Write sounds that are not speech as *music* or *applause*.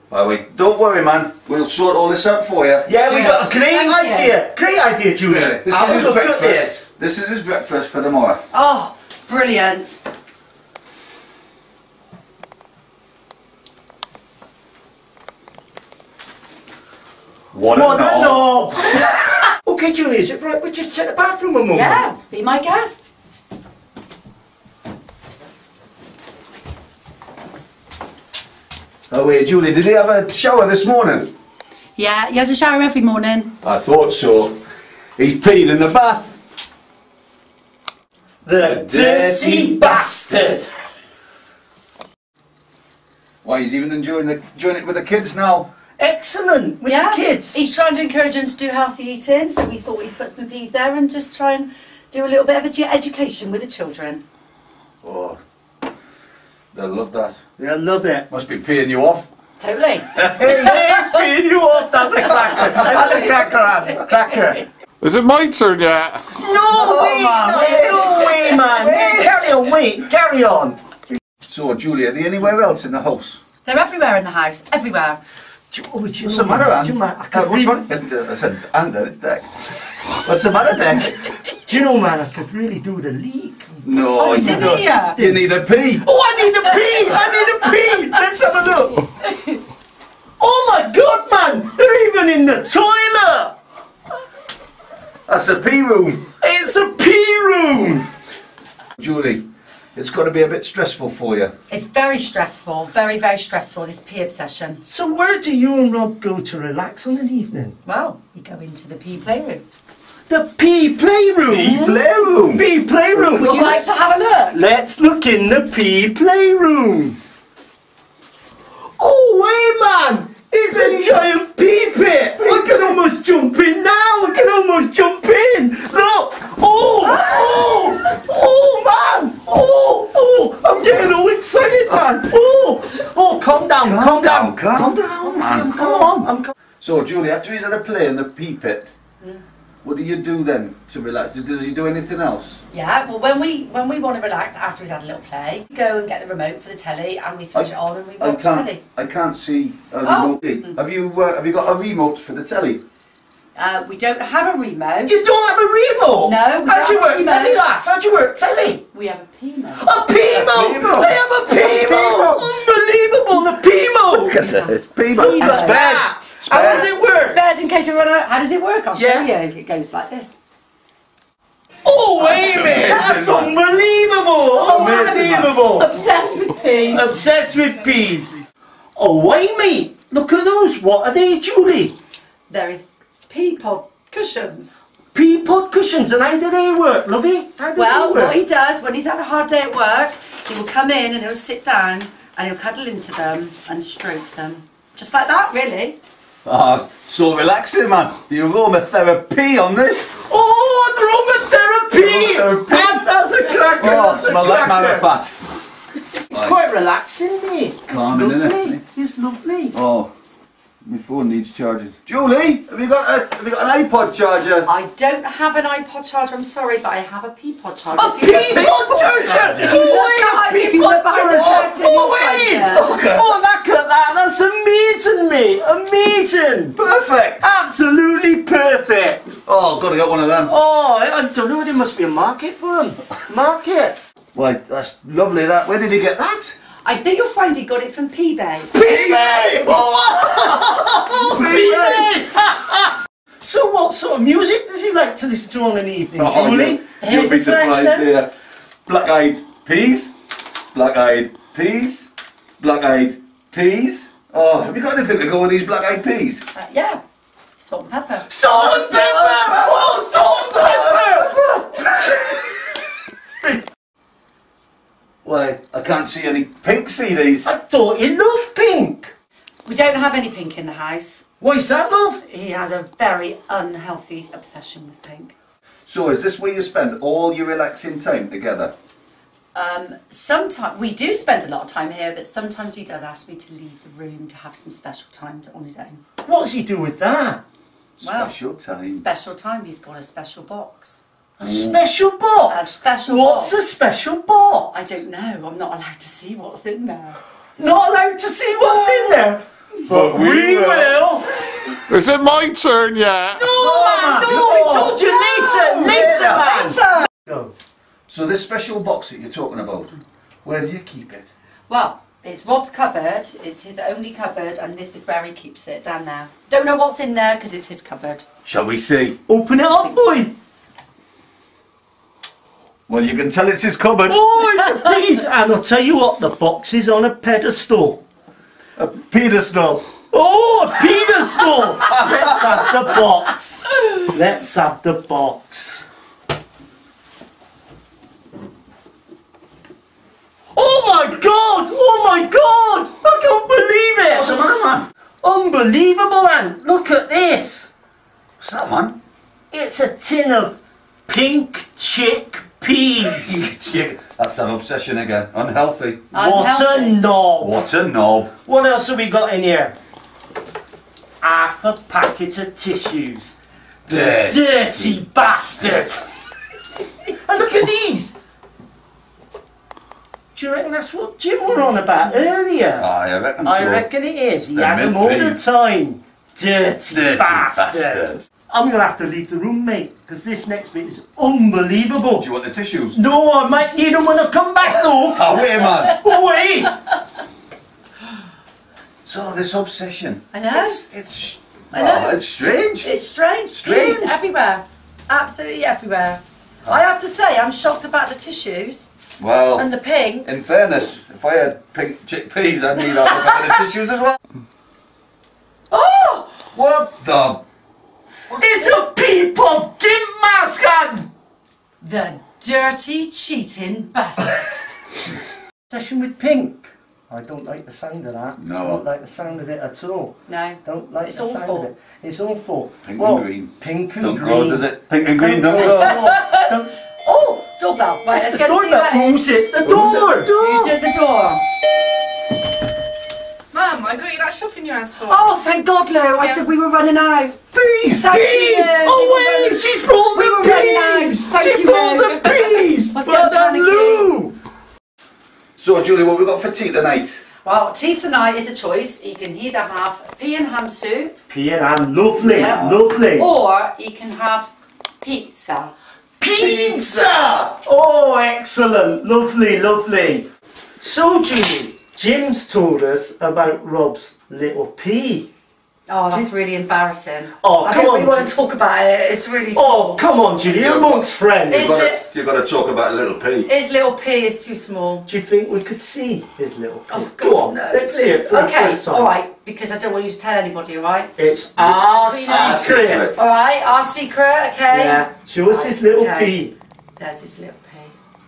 Well, we, don't worry, man. We'll sort all this out for you. Yeah, we got a great thank you. idea. Great idea, Julie. This Have is a his look at breakfast. this. This is his breakfast for tomorrow. Oh, brilliant. What, What a knob! *laughs* okay, Julie, is it right? We just check the bathroom a moment. Yeah, be my guest. Oh wait, Julie, did he have a shower this morning? Yeah, he has a shower every morning. I thought so. He's peed in the bath. The dirty bastard! Why, he's even enjoying, the, enjoying it with the kids now. Excellent with yeah, the kids. He's trying to encourage them to do healthy eating, so we thought we'd put some peas there and just try and do a little bit of edu- education with the children. Oh, they'll love that. Yeah, I love it. Must be paying you off. Totally. *laughs* Hey, hey, paying you off, that's a cracker. *laughs* That's a cracker, Cracker. Is it my turn yet? No way, man, no, way, man. Hey, carry on, wait, carry on. So, Julie, are they anywhere else in the house? They're everywhere in the house, everywhere. What's the matter, man? Anne? Uh, could what's? I said, Anne, there, it's Dick. What's the matter, Dick? *laughs* do you know, man, I could really do the leak. No, Oh, you don't. here. You need a pee. Oh, I need a pee! I need a pee! Let's have a look. Oh my god, man! They're even in the toilet! That's a pee room. It's a pee room! Julie, it's got to be a bit stressful for you. It's very stressful, very, very stressful, this pea obsession. So where do you and Rob go to relax on an evening? Well, we go into the pea playroom. The pee playroom! Pee Playroom. Pee playroom! Would you like to have a look? Let's look in the pea playroom! Oh, way, man! It's a giant pea pit! I can almost jump in now! I can almost jump in! Look! Oh! Oh! Oh, man! Oh! Oh! I'm getting all excited, man! Oh! Oh, calm down, calm, down! Calm down, man. Come on! I'm com- So, Julie, after he's had a play in the pee pit, what do you do then to relax? Does he do anything else? Yeah, well when we when we want to relax after he's had a little play, we go and get the remote for the telly and we switch it on and we I watch can't. telly. I can't see a Oh. remote. Have you? Uh, have you got a remote for the telly? Uh, we don't have a remote. You don't have a remote? No, we How'd you don't work have a telly, remote. lass? How'd you work telly? We have a Pimo. A Pimo! Pimo. They have a Pimo! Unbelievable, the Pimo! Look at this. Pimo. Look at that. How does it work? Spares in case you run out. How does it work? I'll show Yeah. you. It goes like this. Oh, wait a minute! That's unbelievable! Unbelievable! Obsessed with peas. Obsessed with peas. Oh, wait, mate! Look at those. What are they, Julie? There is pea pod cushions. Pea pod cushions, and how do they work, lovey? How Well, they work? what he does when he's had a hard day at work, he will come in and he'll sit down and he'll cuddle into them and stroke them. Just like that, really. Ah, so relaxing, man. The aromatherapy on this. Oh, aromatherapy! Aromatherapy. And that's a cracker! Oh, that's a smell like cracker. marifat. It's quite relaxing, mate. It's Calming, innit? lovely. It's lovely. Oh, my phone needs charging. Julie, have you got a, have you got an iPod charger? I don't have an iPod charger, I'm sorry, but I have a pea pod charger. A If you look- pea pod charger! If you look Oh, at- wait, a you pea look pod behind the charger! curtain, you'll Oh, find wait! Oh, look at that! That's amazing, mate! Amazing! Perfect. Absolutely perfect! Oh, gotta get one of them. Oh, I, I don't know, there must be a market for them. Market! Why, that's lovely. That. Where did he get that? I think you'll find he got it from P-Bay. PB! Oh, PB! so what sort of music does he like to listen to on an evening, Oh, Julie? you- Here's You'll be surprised selection. there. Black-eyed peas, black-eyed peas, black-eyed peas. Oh, have you got anything to go with these black-eyed peas? Uh, yeah, salt and pepper. Salt and pepper! Oh, salt and pepper! Why, I can't see any pink CDs. I thought you loved pink. We don't have any pink in the house. Why's that, love? He has a very unhealthy obsession with pink. So is this where you spend all your relaxing time together? Um, sometimes we do spend a lot of time here, but sometimes he does ask me to leave the room to have some special time to, on his own. What does he do with that? Wow. Special time. Special time. He's got a special box. A special box? A special What's box. a special box? I don't know. I'm not allowed to see what's in there. Not allowed to see what's in there. But we will. Is it my turn yet? No, man, no, I told you later, later, man. Later. Go. So this special box that you're talking about, where do you keep it? Well, it's Rob's cupboard. It's his only cupboard, and this is where he keeps it down there. Don't know what's in there because it's his cupboard. Shall we see? Open it up, boy. Well, you can tell it's his cupboard. Oh, it's a piece. And I'll tell you what, the box is on a pedestal. A pedestal. Oh, a pedestal. Let's have the box. Let's have the box. Oh my god! Oh my god! I can't believe it! What's the matter, man? Unbelievable, Ant! Look at this! What's that, man? It's a tin of pink chickpeas. Chick. That's an obsession again. Unhealthy. what a Unhealthy. knob! What a knob. What else have we got in here? Half a packet of tissues. Dirty. Dirty bastard! *laughs* and look at these! Do you reckon that's what Jim were on about earlier? I reckon I so. reckon it is. He The had them all the time. Dirty, Dirty bastard. bastard. I'm gonna have to leave the room, mate, because this next bit is unbelievable. Do you want the tissues? No, I might need them when I come back though. *laughs* Oh, wait, man. Oh, wait! So, this obsession. I know. It's, it's, I know. oh, it's strange. It's strange. Strange. Peas everywhere. Absolutely everywhere. I have to say, I'm shocked about the tissues Well, and the pink. in fairness, if I had pink chickpeas, I'd need half a packet of tissues as well. Oh! What the? It's a pea pop gimp mask on! The dirty, cheating bastard. *laughs* Session with pink. I don't like the sound of that. No. I don't like the sound of it at all. No. Don't like It's the sound of it. It's awful. Pink well, and green. Pink and Don't green. go, does it? Pink and green, don't go go. Don't- Oh, doorbell. Right, It's let's the go and see doorbell. what it Who's is. it? The door. Who's at the door? Mum, I got you that shopping you asked for. Oh, thank God, Lou. I said we were running out. Peas! Thank peas! you. Oh We were wait, she's brought we were the running out. peas! Thank she you, brought Lou. the peas! I was Well done. Lou! So, Julie, what we got for tea tonight? Well, tea tonight is a choice. You can either have pea and ham soup, Pea and ham, lovely, Yeah. lovely. or you can have pizza. Pizza! Oh, excellent, lovely, lovely. So, Julie, Jim's told us about Rob's little pee. Oh, that's really embarrassing. Oh, I don't on, really want to talk about it. It's really Oh, come on, Julie, Yeah, amongst friends. You've got it- to, you've got to talk about a little pea. His little pea is too small. Do you think we could see his little pea? Oh, Go on, no, let's see it for Okay, first all right, because I don't want you to tell anybody, all right? It's our Between us. secret. All right, our secret, okay? Yeah, show us his little Okay. pea. There's his little